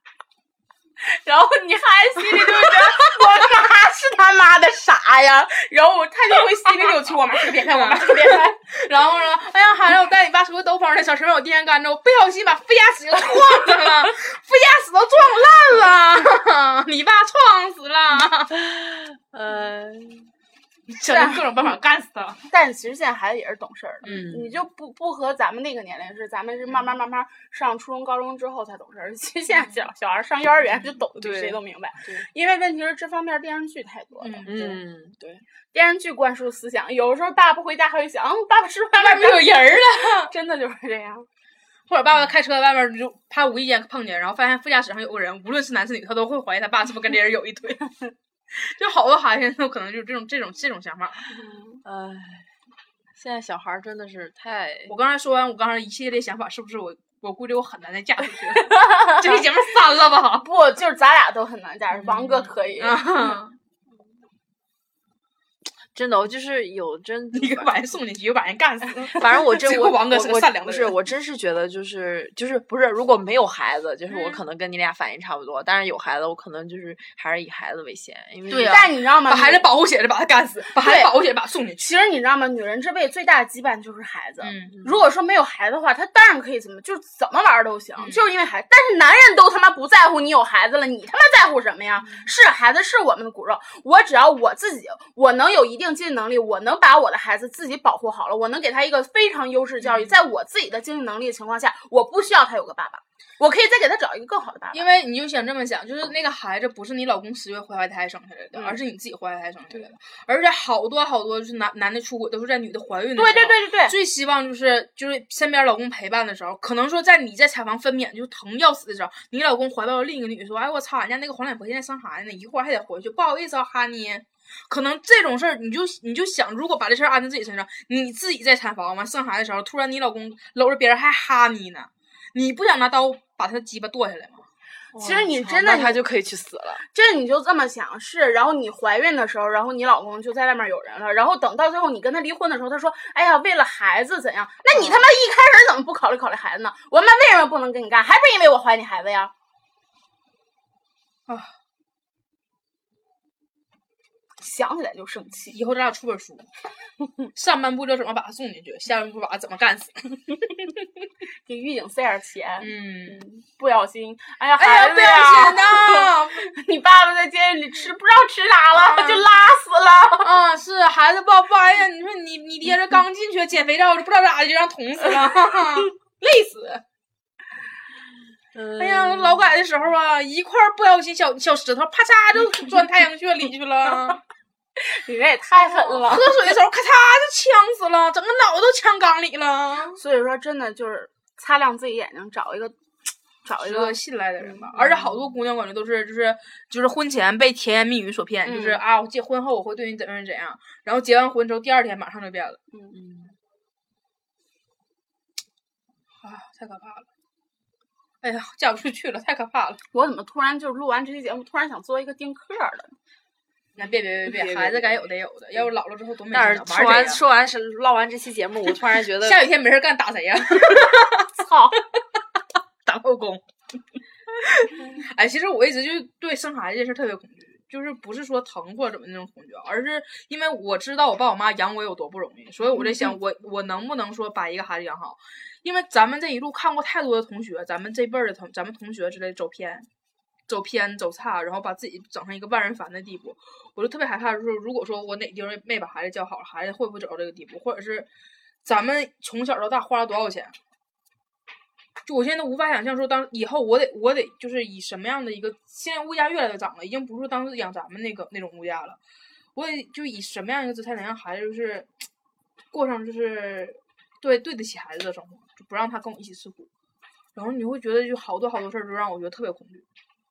然后你还心里就觉得 我妈是他妈的啥呀？然后我他就会心里扭曲，我妈是变态，我 妈是变态。然后呢，哎呀，孩子，我带你爸出去兜风的时候，前面有电线杆子，我不小心把飞鸭死 给撞上了，飞鸭死都撞烂了， 你爸撞死了， 啊嗯，呃想尽各种办法干死他。但其实现在孩子也是懂事儿的，嗯你就不不和咱们那个年龄是，咱们是慢慢慢慢上初中、高中之后才懂事儿。其实现在小小孩儿上幼儿园就懂，比对谁都明白嗯对。因为问题是这方面电视剧太多了，嗯，电视剧灌输思想，有时候爸不回家还会想，嗯，爸爸是不是外外面面有人儿了，有，真的就是这样。或者爸爸开车在外面就他无意间碰见，然后发现副驾驶上有个人，无论是男是女，他都会怀疑他爸是不是跟这人有一 腿。就好多孩子都可能就是这种这种这种想法。哎，现在小孩儿真的是太我刚才说完我刚才一系列想法，是不是我我估计我很难再嫁出 去了？这个节目删了吧？不，就是咱俩都很难驾驶，王哥可以。嗯啊，真的，我就是有 真一个把人送进去，一个把人 干死。反正我真结果我王哥我是个我善良的不是人我真是觉得就是就是不是如果没有孩子，就是我嗯可能跟你俩反应差不多，但是有孩子我可能就是还是以孩子为先，因为对呀但你知道吗？把孩子保护起来，把他干死；把孩对子保护起来，把他送进去。其实你知道吗？女人这辈子最大的羁绊就是孩子。嗯，如果说没有孩子的话，他当然可以怎么就是怎么玩儿都行，嗯就是因为孩子。但是男人都他妈不在乎你有孩子了，你他妈在乎什么呀？嗯是孩子是我们的骨肉，我只要我自己，我能有一定经济能力，我能把我的孩子自己保护好了，我能给他一个非常优质嗯教育，在我自己的经济能力的情况下，我不需要他有个爸爸，我可以再给他找一个更好的爸爸。因为你就想这么想，就是那个孩子不是你老公十月怀胎生下来的，嗯而是你自己怀胎生下来的。而且好多好多就是男男的出轨都是在女的怀孕的时候。对对对对 对，最希望就是就是身边老公陪伴的时候，可能说在你在产房分娩就疼要死的时候，你老公怀抱另一个女的说：“哎，我操，人家那个黄脸婆现在生孩子呢，一会儿还得回去，不好意思啊，哈尼。”可能这种事儿，你就你就想，如果把这事儿安在自己身上，你自己在产房完生孩子的时候，突然你老公搂着别人还哈你呢，你不想拿刀把他鸡巴剁下来吗？其实你操真那的他就可以去死了，这你就这么想是，然后你怀孕的时候，然后你老公就在外面有人了，然后等到最后你跟他离婚的时候，他说：“哎呀，为了孩子怎样？”那你他妈一开始怎么不考虑考虑孩子呢？我妈为什么不能跟你干？还不是因为我怀你孩子呀？啊，想起来就生气。以后咱俩出本书，上半部就怎么把他送进去，下半部把他怎么干死。给狱警塞点钱，嗯，不小心，哎呀，哎呀，孩不子要呀钱，呐！ 你爸爸在监狱里吃不知道吃啥了，啊就拉死了。 啊，是孩子不好不好，哎呀，你说你你爹这刚进去捡肥皂，不知道咋的就让捅死了， 累死！哎呀，劳改的时候啊，一块儿不小心小小石头，啪嚓就钻太阳穴里去了。你这也太狠了喝。水的时候，咔嚓就呛死了，整个脑袋都呛缸里了。所以说，真的就是擦亮自己眼睛，找一个，找一值个得，信赖的人吧，嗯而且好多姑娘感觉都是就是就是婚前被甜言蜜语所骗，就是嗯啊，我结婚后我会对你怎样怎样，然后结完婚之后第二天马上就变了，嗯， 啊，太可怕了。哎呀，嫁不出去了，太可怕了。我怎么突然就是录完这期节目，突然想做一个丁克儿的？ 那别别 别别，孩子该有得有的，要是老了之后多没劲但儿是啊说玩儿完谁呀说完是唠完这期节目，我突然觉得下雨天没事儿干打谁呀？操！打后宫。 哎，其实我一直就对生孩子这事儿特别恐惧，就是不是说疼或者怎么那种恐惧，啊而是因为我知道我爸我妈养我有多不容易，所以我在想我我能不能说把一个孩子养好，因为咱们这一路看过太多的同学，咱们这辈儿的同咱们同学之类走偏。走偏走差，然后把自己整成一个万人烦的地步，我就特别害怕，就是如果说我哪地方没把孩子教好，孩子会不会走到这个地步，或者是咱们从小到大花了多少钱，就我现在都无法想象说当以后我得我得就是以什么样的一个，现在物价越来越涨了，已经不是当时养咱们那个那种物价了，我得就以什么样一个姿态能让孩子就是过上就是对对得起孩子的生活。就不让他跟我一起吃苦。然后你会觉得就好多好多事儿就让我觉得特别恐惧。